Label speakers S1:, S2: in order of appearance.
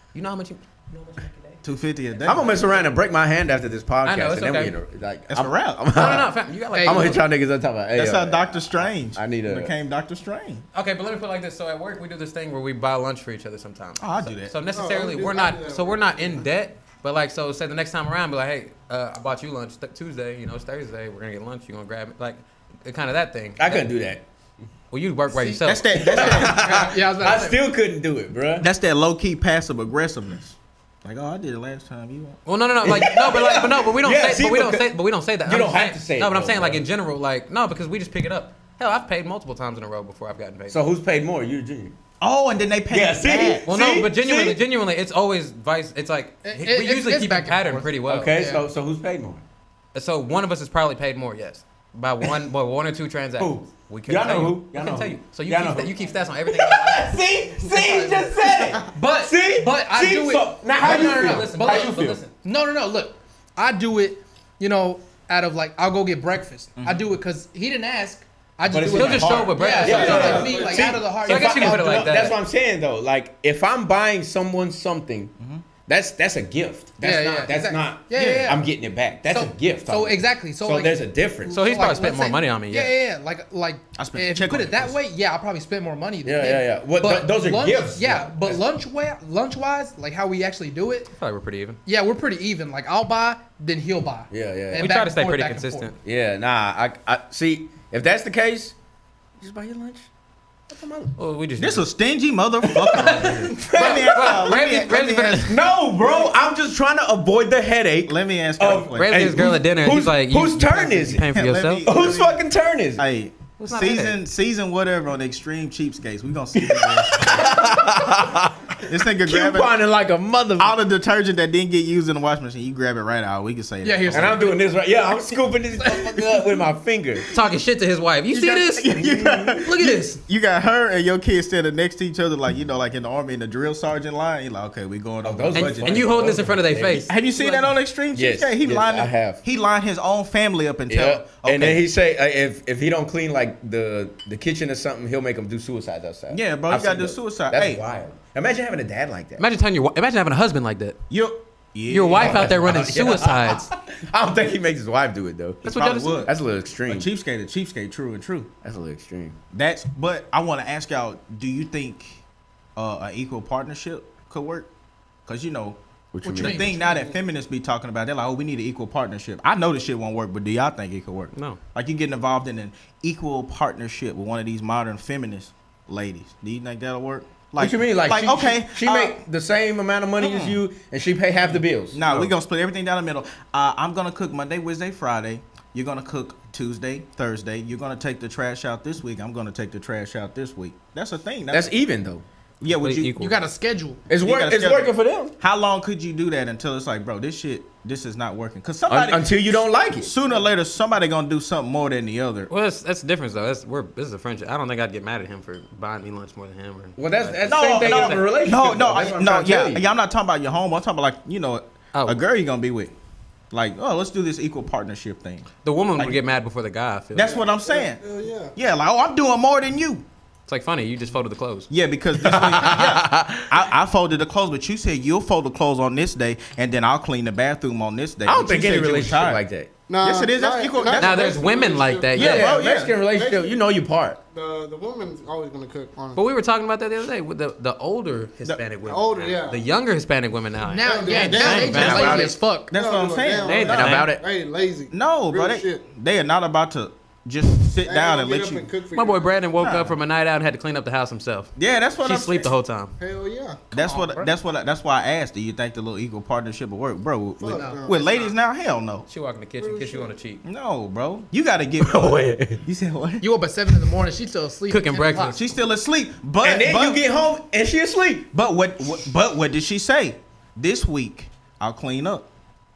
S1: you know how much you, you know how much you make a day?
S2: 250 a day.
S3: I'm gonna mess around and break my hand after this podcast,
S1: I know, it's
S3: and then
S1: okay.
S3: we inter- like
S2: That's
S3: I'm,
S2: a wrap.
S1: No, no, no, fam. You got like.
S4: Hey,
S3: I'm gonna hit y'all niggas on top of. Hey,
S2: That's
S3: yo,
S2: how Doctor Strange.
S3: I need a-
S2: became Doctor Strange.
S1: Okay, but let me put it like this. So at work, we do this thing where we buy lunch for each other sometimes.
S2: Oh, I
S1: so,
S2: do that.
S1: So necessarily,
S5: Oh, I do-
S1: we're
S5: I do
S1: not.
S5: that at
S1: So we're not in debt, But like, so say the next time around, be like, hey, uh, I bought you lunch th- Tuesday. You know, it's Thursday. We're gonna get lunch. You gonna grab it? Like, kind of that thing.
S3: I couldn't do that.
S1: Well, you work by yourself.
S2: That's that. That's that.
S4: yeah, I was about
S3: I
S4: to say,
S3: still couldn't do it, bruh.
S2: that's that low key passive aggressiveness. Like, oh, I did it last time. You want?
S1: Well, no, no, no, like no, but like, but no, but we don't
S3: Yeah,
S1: say,
S3: see,
S1: but we don't
S3: because-
S1: say, but we don't say that.
S3: You don't
S1: I'm saying-
S3: have to say
S1: No,
S3: it,
S1: but I'm
S3: though,
S1: saying like
S3: bro.
S1: in general, like no, because we just pick it up. Hell, I've paid multiple times in a row before I've gotten paid.
S3: So who's paid more? You or Junior?
S2: Oh, and then they pay
S3: Yeah,
S2: us
S3: see?
S2: back.
S1: well,
S3: see,
S1: no, but genuinely,
S3: see?
S1: genuinely, it's always vice. It's like
S4: It-
S1: we
S4: it- it's-
S1: usually
S4: it's
S1: keep
S4: back
S1: a
S4: and
S1: pattern
S4: forth.
S1: pretty well.
S3: okay,
S4: yeah.
S3: so so who's paid more?
S1: So one of us is probably paid more, yes, by one, by one or two transactions.
S3: Who?
S1: We couldn't
S3: Y'all know
S1: tell you.
S3: who.
S1: We
S3: Y'all
S1: couldn't
S3: know
S1: tell
S3: who.
S1: you. So you
S3: Y'all
S1: keep,
S3: know
S1: sta-
S3: who.
S1: you keep stats on everything. else.
S3: see, see, you just said it.
S1: But
S3: See?
S1: but I
S3: See?
S1: do it.
S3: So, now how
S1: no,
S3: you
S1: no, no, no,
S3: feel?
S1: Listen,
S3: How
S1: but
S3: you
S1: listen, but
S3: feel?
S1: listen.
S4: No, no, no. Look, I do it. You know, out of like, I'll go get breakfast. I do it because he didn't ask. I just
S3: But it's
S4: do it.
S3: in my
S4: out
S1: He'll
S4: of
S1: just
S3: heart.
S1: show up with bread.
S4: Yeah,
S1: so
S4: yeah,
S1: it's not
S4: yeah.
S1: like-
S4: me, like,
S3: See,
S4: out of the heart.
S1: So I
S3: if
S1: guess you can put it like
S3: no,
S1: that.
S3: That's what I'm saying though. Like if I'm buying someone something, that's that's a gift. That's
S4: Yeah,
S3: not
S4: yeah,
S3: that's
S4: exactly.
S3: not
S4: Yeah, yeah, yeah.
S3: I'm getting it back. That's
S4: So-
S3: a gift.
S4: so
S3: I'm-
S4: exactly. So, like-
S3: there's a difference.
S1: So he's probably
S4: like,
S1: spent
S4: let's
S1: more
S4: say-
S1: money on me, yeah.
S4: yeah, yeah. Like, like
S2: I spent-
S4: if you
S2: check
S4: put
S2: on
S4: it
S2: it,
S4: that
S2: please.
S4: way, yeah, I probably spent more money. than
S3: Yeah,
S4: him.
S3: yeah, yeah. What- th- those are
S4: lunch-
S3: gifts,
S4: Yeah,
S3: though.
S4: but
S3: That's-
S4: lunch wa- lunch wise, like how we actually do it,
S1: I feel like we're pretty even.
S4: yeah, we're pretty even. Like I'll buy, then he'll buy.
S3: Yeah, yeah.
S4: And
S1: We
S4: back
S1: try to
S4: and
S1: stay
S4: forth,
S1: pretty
S4: back and forth.
S1: consistent.
S3: yeah, nah. I, I see. If that's the case, just buy your lunch. That's my-
S1: Well, we just
S2: This a stingy motherfucker. let me ask y'all. Let me,
S1: Ramsey,
S2: let me,
S1: Ramsey
S2: ask,
S1: finna-
S3: No, bro. I'm just trying to avoid the headache.
S2: let me ask
S3: Oh,
S2: y'all a question.
S1: Ramsey
S3: Hey,
S1: this girl at dinner. and
S3: who's-
S1: He's like, you-
S3: whose
S1: you
S3: turn
S1: paying-
S3: is
S1: you Paying for
S2: it? Yeah, let
S1: yourself.
S2: me-
S3: Whose fucking turn is it?
S2: Hey,
S1: What's not
S2: season
S1: bad?
S2: season whatever on Extreme Cheapskates. We gonna see this. this nigga grabbing
S3: Couponing like a mother.
S2: all the detergent that didn't get used in the washing machine. You grab it right out. We can say that.
S4: Yeah, here's-
S3: And I'm doing this right. Yeah, I'm scooping this motherfucker up with my finger.
S1: Talking shit to his wife. You see
S2: got-
S1: this?
S2: you got-
S1: Look at this.
S2: You got her and your kids standing next to each other, like you know, like in the army in the drill sergeant line. You're like, okay, we going over
S3: Oh, those
S2: the
S3: are
S2: budget.
S1: And, and you holding this in front of their
S3: Hey,
S1: face.
S2: Have you seen that on Extreme
S3: Yes,
S2: Cheapskate? He
S3: yes,
S2: lined,
S3: I have.
S2: He lined his own family up and tell.
S3: Yeah.
S2: Okay.
S3: And then he say uh, if if he don't clean like the the kitchen or something, he'll make him do suicides outside.
S2: Yeah, bro, you
S3: I've
S2: gotta
S3: seen
S2: do
S3: those.
S2: suicide.
S3: That's
S2: Hey.
S3: wild. Imagine having a dad like that.
S1: Imagine telling your wi- imagine having a husband like that.
S2: Your, yeah.
S1: Your wife out there running
S3: Yeah.
S1: suicides.
S3: I don't think he makes his wife do it though.
S1: That's what y'all
S2: probably
S1: just-
S2: would.
S3: That's a little
S2: a
S3: extreme.
S2: cheapskate, a cheapskate, true and true.
S3: That's a little extreme.
S2: That's. But I want to ask y'all: Do you think uh, an equal partnership could work? Because you know,
S3: What
S4: What
S3: you
S4: you
S2: the
S3: mean?
S4: mean?
S2: thing now that feminists be talking about, they're like, "Oh, we need an equal partnership." I know this shit won't work, but do y'all think it could work?
S1: No.
S2: Like you getting involved in an equal partnership with one of these modern feminist ladies. Do you think that'll work? Like
S3: what you mean? Like, she,
S2: okay,
S3: she, she
S2: uh,
S3: make the same amount of money as you, and she pay half the bills.
S2: Nah, we gonna split everything down the middle. Uh, I'm gonna cook Monday, Wednesday, Friday. You're gonna cook Tuesday, Thursday. You're gonna take the trash out this week. I'm gonna take the trash out this week. That's a thing.
S3: That's even though.
S2: yeah. Would you?
S1: equal.
S4: You got a schedule.
S3: It's
S2: You
S3: work.
S2: gotta
S3: It's
S2: schedule.
S3: working for them
S2: How long could you do that until it's like, bro, this shit, this is not working? Cause
S3: Un-
S2: somebody
S3: until you don't like it.
S2: sooner or later, somebody gonna do something more than the other.
S1: Well, that's that's the difference though. That's we're this is a friendship. I don't think I'd get mad at him for buying me lunch more than him. Or,
S3: Well, that's that's the
S2: No,
S3: same thing
S2: no,
S3: as a relationship.
S2: no, no,
S3: though. That's
S2: I,
S3: what I'm
S2: no,
S3: trying to
S2: yeah,
S3: tell you.
S2: yeah. I'm not talking about your home. I'm talking about like you know,
S1: Oh.
S2: a girl you're gonna be with. Like, oh, let's do this equal partnership thing.
S1: the woman would get mad before the guy. I feel
S2: That's what I'm saying.
S5: Hell yeah.
S2: Yeah, like, oh, I'm doing more than you.
S1: it's like funny. You just folded the clothes.
S2: Yeah, because this week, yeah, I, I folded the clothes, but you said you'll fold the clothes on this day, and then I'll clean the bathroom on this day.
S3: I don't
S2: But you
S3: think any
S2: said you was
S3: relationship
S2: tired.
S3: like that.
S5: Nah,
S2: Yes, it is. That's
S5: nah,
S2: equal-
S5: nah,
S2: that's-
S1: Now there's
S5: that's
S1: women
S5: equal
S1: like that.
S5: relationship.
S2: Yeah,
S3: Yeah,
S2: bro, yeah.
S3: Mexican relationship, you know you part.
S5: The the woman's always gonna cook. Honestly.
S1: But we were talking about that the other day with the, the older Hispanic women.
S5: older, yeah.
S1: The younger Hispanic women now.
S4: Now,
S5: Yeah,
S4: yeah, now
S5: they- they
S4: they
S1: just
S4: just
S3: about
S4: lazy
S3: it.
S4: as fuck.
S2: That's
S5: No,
S2: what I'm
S5: no,
S2: saying.
S5: damn,
S1: They ain't
S5: nah,
S1: about it.
S5: They lazy.
S2: No,
S5: Real
S2: bro, they,
S5: shit.
S2: they are not about to just sit
S5: They ain't
S2: down
S5: gonna
S2: and
S5: get
S2: let
S5: up
S2: you.
S5: and cook for
S1: My
S5: you.
S1: boy Brandon woke
S2: Nah.
S1: up from a night out and had to clean up the house himself.
S2: yeah, that's what
S1: She
S2: I'm.
S1: sleep the whole time.
S5: Hell yeah.
S2: That's
S1: Come on,
S2: what.
S1: bro.
S2: That's what. I, that's why I asked. Do you think the little equal partnership will work, bro? With, with,
S5: no.
S2: with ladies now, hell no.
S1: She walk in the kitchen, kiss you on the cheek.
S2: No, bro. You gotta get. you said what?
S4: You up at seven in the morning, she still asleep.
S1: Cooking
S4: at 10 o'clock.
S1: breakfast.
S2: She's still asleep, but
S3: and then
S2: but,
S3: you get home and she asleep.
S2: But what, what? But what did she say? This week I'll clean up.